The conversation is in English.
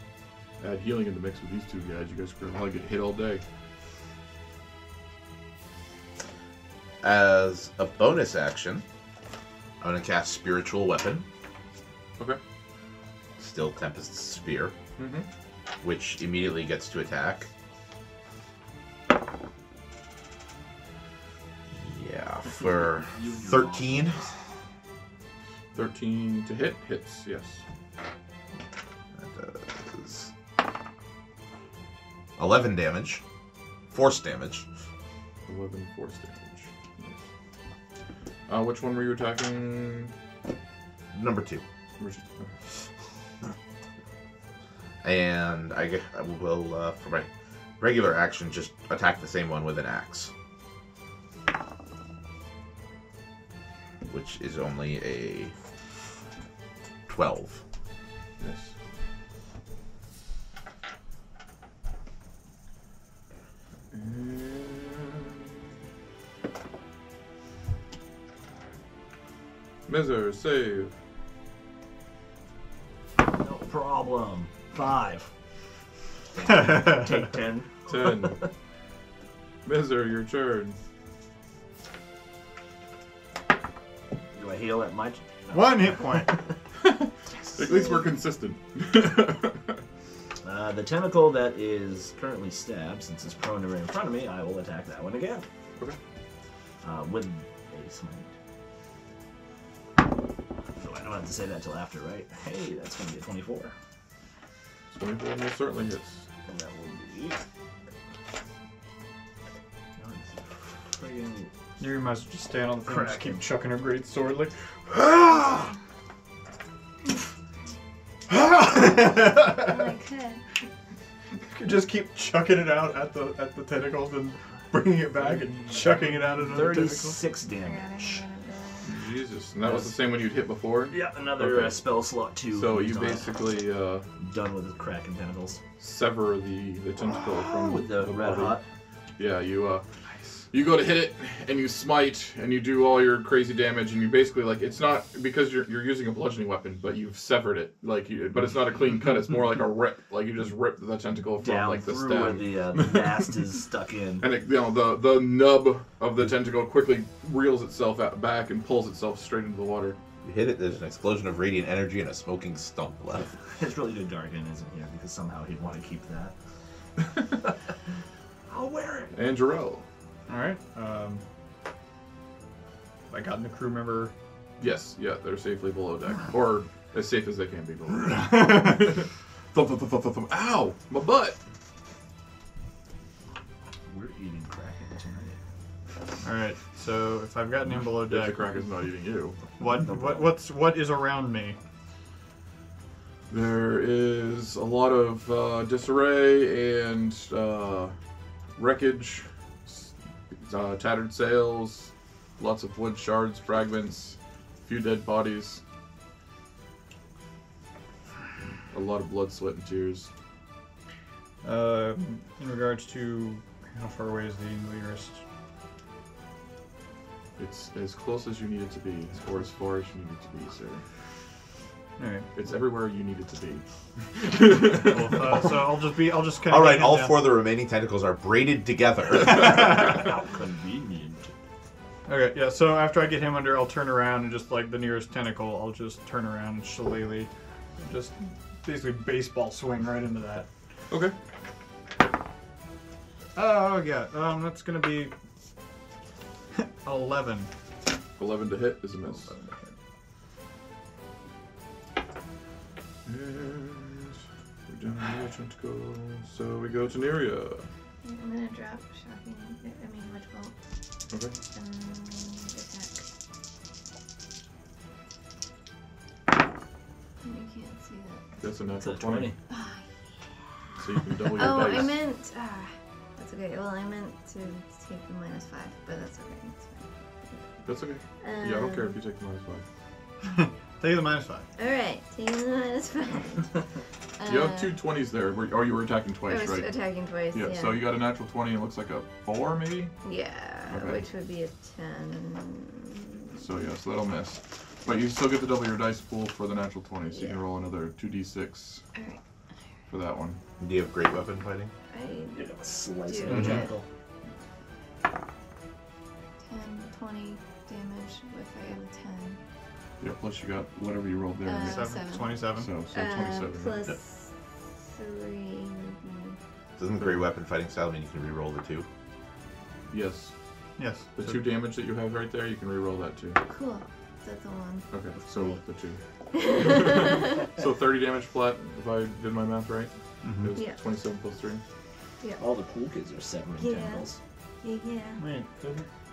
Add healing in the mix with these two guys, you guys could probably get hit all day. as a bonus action, I'm gonna cast Spiritual Weapon, Okay. still Tempest's Spear, Mm-hmm. which immediately gets to attack. Yeah, for You and your 13. Thirteen to hit hits, yes. That does 11 damage, force damage. Eleven force damage. Nice. Uh, which one were you attacking? Number two. Where's- oh, And I, gue- I will, uh, for my regular action, just attack the same one with an axe. Which is only a 12. Yes. Miser, save. No problem. Five. Take ten. 10. Miser, your turn. Do I heal at my? t- no. One hit point. At least we're consistent. Uh, the tentacle that is currently stabbed, since it's prone to right in front of me, I will attack that one again. Okay. Uh, with a smite. So I don't have to say that till after, right? Hey, that's going to be a 24. 24 most certainly hits. And that will be. No, it's friggin' You might as well just stand on the thing. Just keep chucking a great sword like. Oh, I could. just keep chucking it out at the at the tentacles and bringing it back and chucking it out at another tentacle. 36 Forgot damage. everyone about Jesus. And that was the same one you'd hit before? Yeah, another Okay. uh, spell slot too. So you Done. basically uh, done with the cracking tentacles. sever the, the tentacle from with the, red body. hot. Yeah, you uh, you go to hit it and you smite and you do all your crazy damage and you basically like it's not because you're you're using a bludgeoning weapon, but you've severed it like you, but it's not a clean cut. It's more like a rip, like you just ripped the tentacle from Down like the through where stem. the uh, mast is stuck in. and it, you know the the nub of the tentacle quickly reels itself out back and pulls itself straight into the water. You hit it, there's an explosion of radiant energy and a smoking stump left. It's really good Dargan isn't here because somehow he'd want to keep that. I'll wear it. And Jarrell, All right. Um, I got the crew member. yes, yeah, they're safely below deck or as safe as they can be below. Deck. Thump, thump, thump, thump, thump, thump. Ow, my butt. We're eating Kraken tonight. All right. So if I've gotten him below Yeah, the deck, kraken's not eating you. what what what's what is around me? There is a lot of uh, disarray and uh, wreckage, s- uh, tattered sails, lots of wood shards, fragments, a few dead bodies, a lot of blood, sweat, and tears. Uh, in regards to how far away is the nearest? It's as close as you need it to be, or as far as you need it to be, sir. All right. It's everywhere you need it to be. Well, uh, so I'll just be I'll just kind of. All right, all four of the remaining tentacles are braided together. How convenient. Okay, yeah, so after I get him under, I'll turn around and just like the nearest tentacle, I'll just turn around and shillelagh. Just basically baseball swing right into that. Okay. Oh, yeah, um, that's gonna be 11. 11 to hit is a miss. And we're down to Neria Tentacle. So we go to Neria. it. I'm gonna drop shocking. I mean, much bolt. Okay. Um, attack. Oh, You can't see that. That's a That's a natural 20. 20. So you can double your Oh, dice. I meant. Uh, that's okay. Well, I meant to take the minus five, but that's okay. It's fine. That's okay. Um, Yeah, I don't care if you take the minus five. Take the minus Uh, 5. All right, Um, taking the minus five. You Uh, have two 20s there. where- Oh, you were attacking I twice, was right? attacking twice. yeah, Yeah. so you got a natural 20. It looks like a 4, maybe? Yeah, Okay. which would be a ten. So, yeah, so that'll miss. But you still get to double your dice pool for the natural 20, so you can Yeah. roll another 2d6 All right, for that one. Do you have great weapon fighting? I You're gonna slice Dude. it in Mhm. the tentacle. 10, 20 damage if I have a Yeah, plus you got whatever you rolled there. Uh, you- seven. Uh, 27. So, so 10. 27. plus Yeah. 3 would be. Doesn't great weapon fighting style mean you can reroll the two? Yes. Yes. The so- two damage that you have right there, you can reroll that too. Cool. That's a 1. Okay, so the two. so 30 damage flat, if I did my math right. It was Yeah. 27 plus 3. All the cool kids are severing Yeah. tentacles. Yeah, yeah. Wait, doesn't-